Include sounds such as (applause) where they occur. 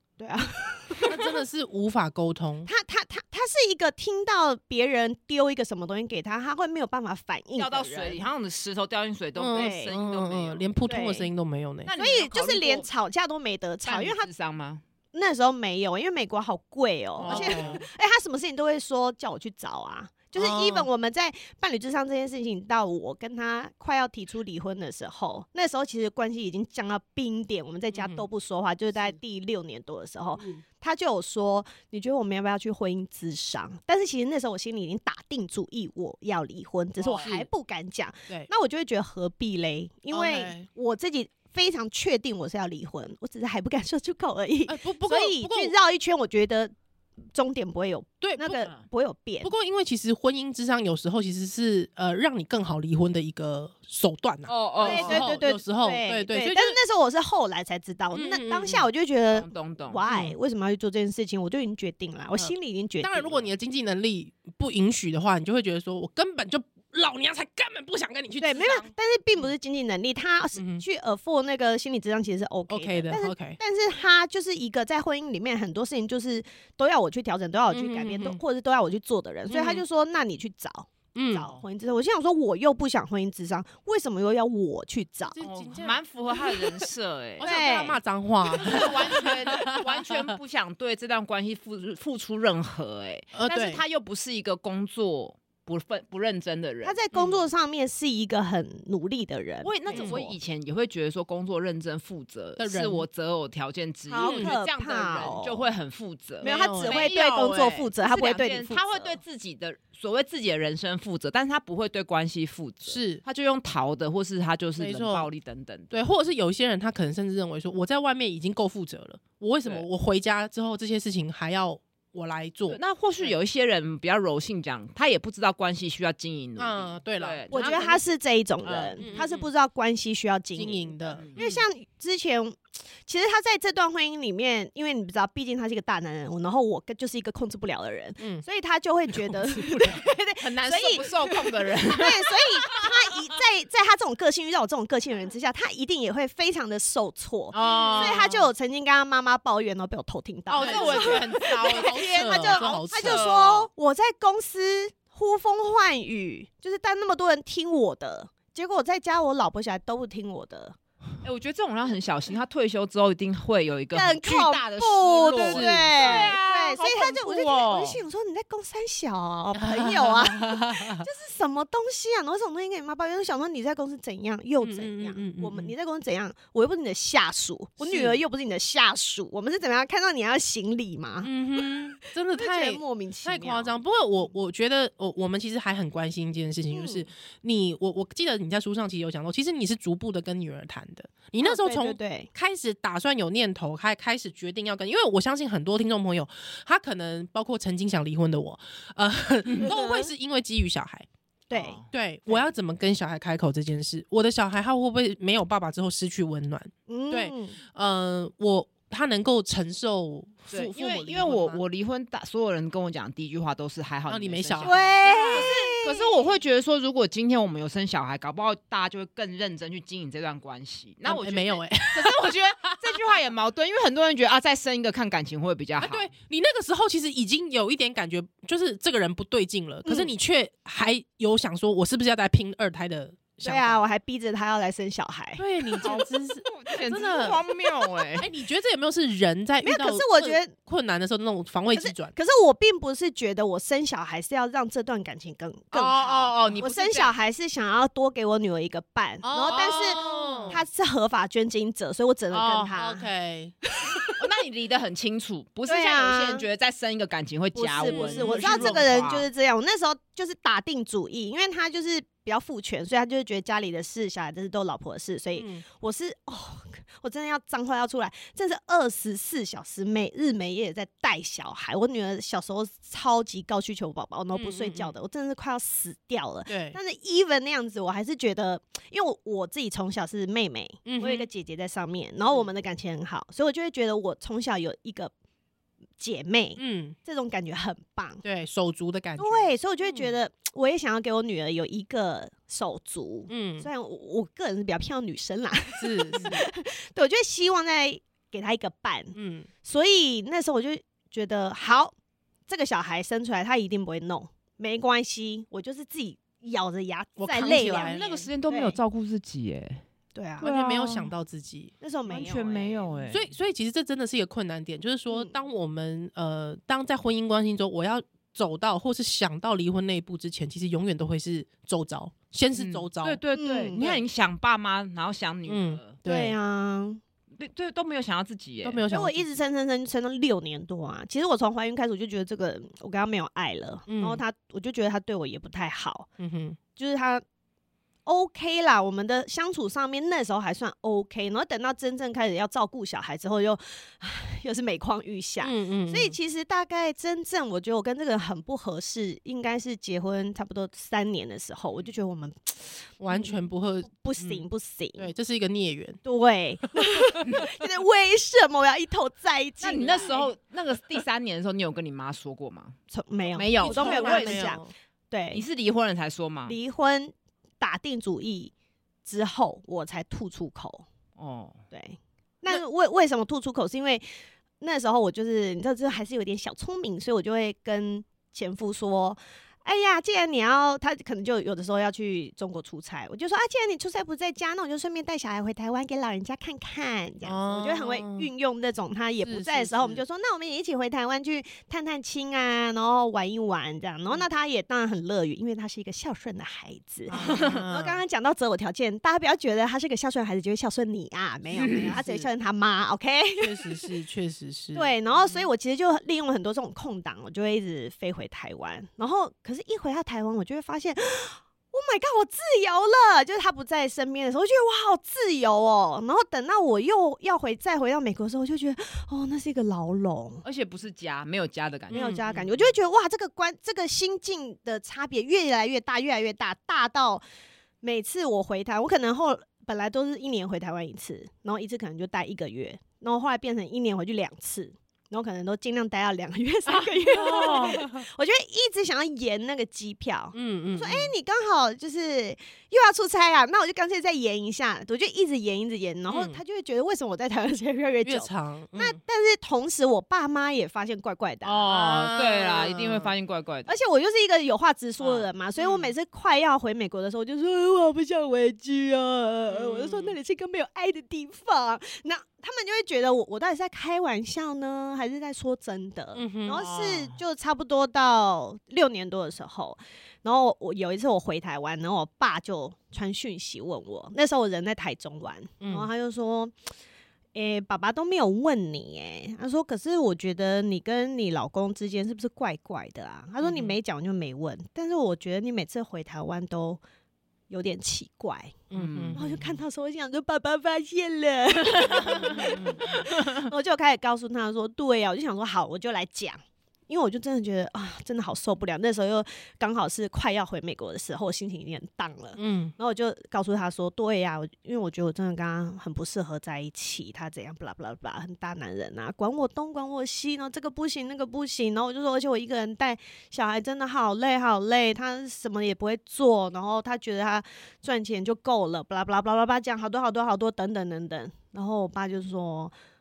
(laughs) 对啊，那真的是无法沟通。他他他他是一个听到别人丢一个什么东西给他，他会没有办法反应，掉到水里，。好像你的石头掉进水都嗯没有声音都没有，连扑通的声音都没有呢。那你所们有以考就虑是连过吵架都没得吵，伴因侣为他智商吗？那时候没有，因为美国好贵哦、而且 (laughs) 哦哎、他什么事情都会说叫我去找啊。就是哦 even 我们在伴侣智商这件事情，到我跟他快要提出离婚的时候，那时候其实关系已经降到冰点，我们在家嗯都不说话，就是在是第六年多的时候，嗯他就有说，你觉得我们要不要去婚姻咨商？但是其实那时候我心里已经打定主意，我要离婚，只是我哦还不敢讲。对那我就会觉得何必嘞？因为哦 OK 我自己非常确定我是要离婚，我只是还不敢说出口而已。哎，不不过所以不过去绕一圈，我觉得终点不会有对那不个嗯不会有变不。过，因为其实婚姻之上有时候其实是呃让你更好离婚的一个手段呐、哦哦，对哦对哦对对，有时候对对对所以就但是是那时候我是后来才知道，嗯嗯那嗯当下我就觉得懂懂懂， ，why 嗯为什么要去做这件事情？我就已经决定了，我心里已经决定了。当然，如果你的经济能力不允许的话，你就会觉得说我根本就老娘才根本不想跟你去对，吃没有饭，但是并不是经济能力，他是嗯哼去 afford 那个心理智商其实是 OK OK 的但是。 OK 但是他就是一个在婚姻里面很多事情就是都要我去调整，都要我去改变，嗯都哼嗯哼或者是都要我去做的人，所以他嗯就说：“那你去找嗯找婚姻智商。”我心想说：“我又不想婚姻智商，为什么又要我去找？”这哦真的蛮符合他的人设哎欸我。想跟他骂脏话，完全完全不想对这段关系付出付出任何哎、哦呃但对是他又不是一个工作不分不认真的人。他在工嗯作上面是一个很努力的人，我也那没种错我以前也会觉得说工作认真负责的人是我择偶条件之一，好因为我觉得可这样的怕人哦就会很负责。没有，没他有只欸会对工作负责，他不会对你负责，他会对自己的所谓自己的人生负责，但是他不会对关系负责，是他就用逃的，或是他就是没冷错暴力等等的。对，或者是有一些人他可能甚至认为说我在外面已经够负责了，我为什么对我回家之后这些事情还要我来做对？那或许有一些人比较柔性讲，他也不知道关系需要经营努力。嗯，对了，对我觉得他是这一种嗯人，嗯他是嗯不知道关系需要经经营嗯营的，嗯因因为像之前，其实他在这段婚姻里面，因为你不知道，毕竟他是一个大男人，然后我跟就是一个控制不了的人，嗯所以他就会觉得，很难所受以不受控的人， (laughs) 对，所以他一在在他这种个性遇到我这种个性的人之下，他一定也会非常的受挫，哦所以他就有曾经跟他妈妈抱怨，然后被我偷听到，哦，这我也觉得 (laughs) 很糟，天扯他哦就这好他扯哦就说我在公司呼风唤雨，就是但那么多人听我的，结果我在家我老婆小孩都不听我的，哎、我觉得这种人要很小心，他退休之后一定会有一个更很巨恐大的失怖，落，对不对？对啊啊对，所以好他恐就我就怖觉得我哦就心想说你在攻三小 (laughs) 啊，朋友啊，就是什么东西啊，然后这种东西跟你妈抱怨，就想说你在公司怎样又嗯嗯怎样，嗯嗯我们嗯你在公司怎样，我又不是你的下属，我女是儿又不是你的下属，我们是怎么样看到你还要行礼吗？嗯哼，真的就觉太得莫名其太妙，夸。张。不过我我觉得我我们其实还很关心一件事情，就是嗯你我我记得你在书上其实有讲到，其实你是逐步的跟女儿谈的，你啊那时候对从对。对开始打算有念头，开开始决定要跟，因为我相信很多听众朋友，他可能包括曾经想离婚的我， (laughs) 呃，都会是因为基于小孩。对哦对，我要怎么跟小孩开口这件事？我的小孩他会不会没有爸爸之后失去温暖？嗯对嗯，我他能够承受对父，因父为母离因为我婚吗我离婚哦大，所有人跟我讲的第一句话都是还好啊你没生小孩孩对，可是我会觉得说，如果今天我们有生小孩，搞不好大家就会更认真去经营这段关系。那啊我哎觉得没有哎、可是我觉得这句话也矛盾，因为很多人觉得啊，再生一个看感情会比较好。啊，对你那个时候其实已经有一点感觉，就是这个人不对劲了，可是嗯你却还有想说，我是不是要再拼二胎的对想啊，法？我还逼着他要来生小孩。 (laughs) 对你简直是，简直真的荒谬哎、 (laughs) 哎、你觉得这有没有是人在遇没有到可是我困觉得困难的时候那种防卫可机转？可是我并不是觉得我生小孩是要让这段感情更更好。哦哦，你不我是生这样小孩是想要多给我女儿一个伴，然后但是哦他是合法捐精者，所以我只能跟他。哦、，OK，哦那你离得很清楚，不是对啊像有些人觉得再生一个感情会不加是温。不是，嗯我知道这个人就是这样。我那时候就是打定主意，因为他就是比较父权，所以他就是觉得家里的事、小孩的事都是老婆的事，所以嗯我是哦，我真的要脏话要出来，真是二十四小时每日每夜在带小孩。我女儿小时候超级高需求宝宝，然后不睡觉的，我真的是快要死掉了。嗯对，但是 even 那样子，我还是觉得，因为我我自己从小是妹妹，嗯哼嗯我有一个姐姐在上面，然后我们的感情很好，所以我就会觉得我从小有一个姐妹，嗯，这种感觉很棒。对手足的感觉，，嗯对，所以我就会觉得，我也想要给我女儿有一个手足。嗯，虽然我我个人是比较偏向女生啦，是是，对，我就会希望再给她一个伴。嗯，所以那时候我就觉得，好，这个小孩生出来他一定不会弄，没关系，我就是自己咬着牙我再扛累起两来年那个时间都没有对照顾自己哎、对啊，完全没有对啊想到自己。那时候没有、完全没有欸哎、所以，所以其实这真的是一个困难点，就是说，嗯当我们呃，当在婚姻关系中，我要走到或是想到离婚那一步之前，其实永远都会是周遭，先是周遭，对对对，嗯你看你想爸妈，然后想女嗯儿，对啊，对对都没有想到自己耶、都没有所以想到我自己，一直生生生生到六年多啊。其实我从怀孕开始，我就觉得这个嗯我跟他没有爱了，嗯然后他我就觉得他对我也不太好，嗯哼，就是他 OK 啦，我们的相处上面那时候还算 OK，然后等到真正开始要照顾小孩之后又，唉又是每况愈下。嗯嗯所以其实大概真正我觉得我跟这个人很不合适，应该是结婚差不多三年的时候，我就觉得我们完全不会，不行嗯不行，对，这是一个孽缘，对， (laughs) 就是为什么我要一头栽进那来？欸你那时候那个第三年的时候，你有跟你妈说过吗？从没有没有我都没有从跟来他们没讲。，对，你是离婚了才说吗？离婚打定主意之后，我才吐出口。哦，对，那为为什么吐出口？是因为那时候我就是你知道，这还是有点小聪明，所以我就会跟前夫说。哎呀，既然你要，他可能就有的时候要去中国出差，我就说啊，既然你出差不在家，那我就顺便带小孩回台湾给老人家看看，这样子，我觉得很会哦运用那种他也不是在的是时候，我们是就说那我们也一起回台湾去探探亲啊，然后玩一玩这样，然后嗯那他也当然很乐于，因为他是一个孝顺的孩子，啊然然后刚刚讲到择偶条件，大家不要觉得他是个孝顺孩子就会孝顺你啊，没有没有，他只会是孝顺他妈，OK？确实是，确实是，对，然后所以我其实就利用很多这种空档，我就会一直飞回台湾。然后可是，一回到台湾，我就会发现 (gasps) ，Oh my god，我自由了！就是他不在身边的时候，我觉得我好自由哦。然后等到我又要回再回到美国的时候，我就觉得，哦，那是一个牢笼。而且不是家，没有家的感没觉。有家的嗯嗯感觉，我就会觉得哇，这个关这个心境的差别越来越大，越来越大，大到每次我回台，我可能后本来都是一年回台湾一次，然后一次可能就待一个月，然后后来变成一年回去两次，然后可能都尽量待到两个月、三 (laughs) 个月，我就会一直想要延那个机票。嗯嗯，说说哎、你刚好就是又要出差啊，那我就干脆再延一下，我就一直延一直延，然后嗯他就会觉得为什么我在台湾时间越来越久越？长，那嗯但是同时我爸妈也发现怪怪的啊、哦，对啦，啊一定会发现怪怪的。嗯而且我就是一个有话直说的人嘛，所以我每次快要回美国的时呃候，我就说、呃我不想回去啊，我就说那里是一个没有爱的地方。那他们就会觉得我我到底是在开玩笑呢，还是在说真的？嗯哼然后是哦就差不多到六年多的时候，然后我有一次我回台湾，然后我爸就传讯息问我，那时候我人在台中玩，然后嗯他就说：“诶、爸爸都没有问你、诶，他说：“可是我觉得你跟你老公之间是不是怪怪的啊？”他说：“你嗯哼没讲就没问，但是我觉得你每次回台湾都有点奇怪。”嗯然后就看到时候，我心想说：“爸爸发现了。” (laughs) 我就开始告诉他说：“对啊呀、我就想说好，我就来讲。”因为我就真的觉得啊，真的好受不了。那时候又刚好是快要回美国的时候，我心情已经很荡了。嗯然后我就告诉他说：“对呀、我因为我觉得我真的跟他很不适合在一起，他怎样，巴拉巴拉巴拉，很大男人啊，管我东管我西，然后这个不行，那个不行。然后我就说，而且我一个人带小孩真的好累好累，他什么也不会做，然后他觉得他赚钱就够了，巴拉巴拉巴拉巴拉，讲好多好多好多等等等等。然后我爸就说，